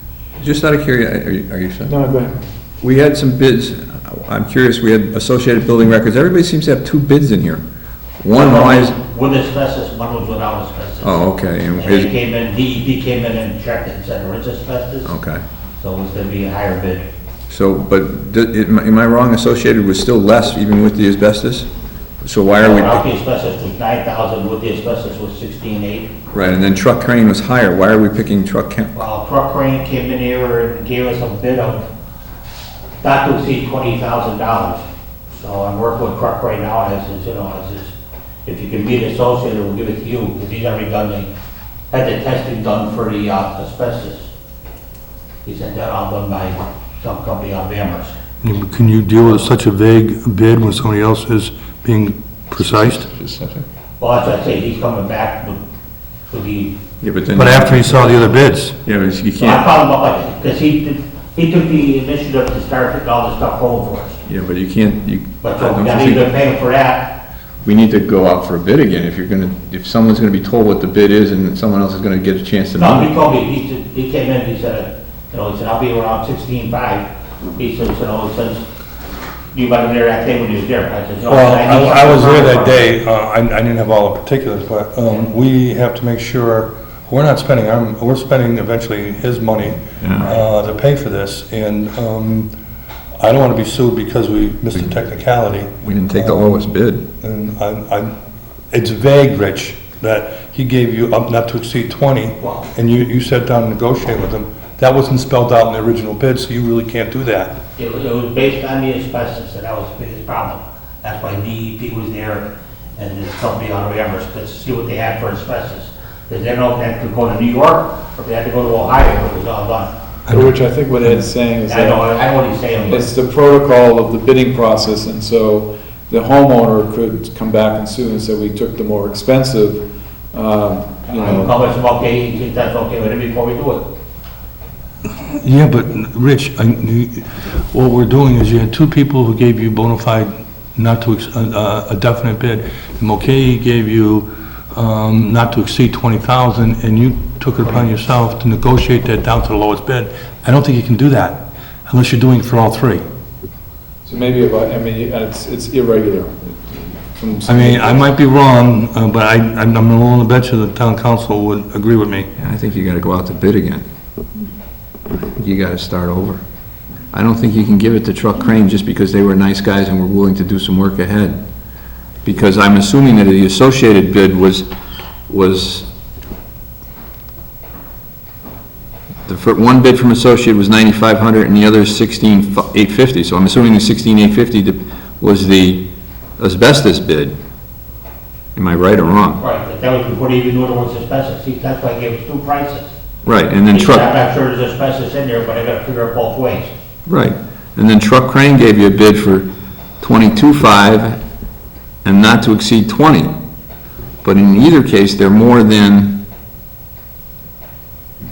Just out of curiosity, are you, are you sure? No, go ahead. We had some bids, I'm curious, we had Associated Building Records, everybody seems to have two bids in here. One, why is, With asbestos, one was without asbestos. oh, okay, And and they his, came in, DEP came in and checked and said there is asbestos. okay. So it was gonna be a higher bid. So, but, d- am I- am I wrong, Associated was still less even with the asbestos? So why are Without the we, asbestos was nine thousand, with the asbestos was sixteen eight. right, and then Truck Crane was higher, why are we picking Truck Crane? Well, Truck Uh, Crane came in here and gave us a bid of, not to exceed twenty thousand dollars. So I'm working with Truck Crane now, and I says, you know, I says, if you can be an associate, we'll give it to you, because he's already done the, had the testing done for the uh, asbestos. He sent that out done by some company out of Amherst. Can you deal with such a vague bid when somebody else is being precise? Just a second. Well, as I say, he's coming back with, with the, Yeah, but then, But yeah, after he saw the other bids, but you I can't, followed up on it, because he, did- he took the initiative to start putting all this stuff home for us. yeah, but you can't, you, But don't so, you now think- he's been paying for that, we need to go out for a bid again, if you're gonna, if someone's gonna be told what the bid is and someone else is gonna get a chance to no, know. he told me, he said, he came in, he said, you know, he said, I'll be around sixteen-five. He says, you know, he says, you might have been there that day when you was there, I said, no. Well, need I I was there something that day, Uh, I I didn't have all the particulars, but um, we have to make sure, we're not spending, our- we're spending eventually his money uh, to pay for this, and um, I don't want to be sued because we missed a technicality, We didn't take the lowest bid. and I, I- it's vague, Rich, that he gave you up not to exceed 20, Wow. and you, you sat down and negotiated with him. That wasn't spelled out in the original bid, so you really can't do that. It was, it was based on the asbestos, and that was the biggest problem. That's why DEP was there, and this company on Amherst, to see what they had for asbestos. Because they don't know if they had to go to New York, or if they had to go to Ohio, it was all done. Which I think what Ed's saying is I know, that I know what he's saying, but it's the protocol of the bidding process, and so the homeowner could come back and sue and say, we took the more expensive, um, you I'm know. calling some okay, he thinks that's okay with it before we do it. Yeah, but, Rich, I, you- what we're doing is you had two people who gave you bona fide, not to, ex- uh, a definite bid. Mulcahy gave you, um, not to exceed 20,000, and you took it upon yourself to negotiate that down to the lowest bid. I don't think you can do that unless you're doing it for all three. So maybe, if I I mean, it's, it's irregular. From- I mean, I might be wrong, uh, but I, I'm I'm willing to bet you the town council would agree with me. I think you gotta go out to bid again. I think You gotta start over. I don't think you can give it to Truck Crane just because they were nice guys and were willing to do some work ahead. Because I'm assuming that the associated bid was, was, the fir- one bid from associate was 9,500 and the other is 16,850. So I'm assuming the 16,850 was the asbestos bid. Am I right or wrong? Right, but that was before they even knew there was asbestos, see, that's why I gave us two prices. Right, and then He said, Truck... I'm not sure there's asbestos in there, but I gotta figure it both ways. Right, and then Truck Crane gave you a bid for twenty-two-five and not to exceed twenty. But in either case, they're more than,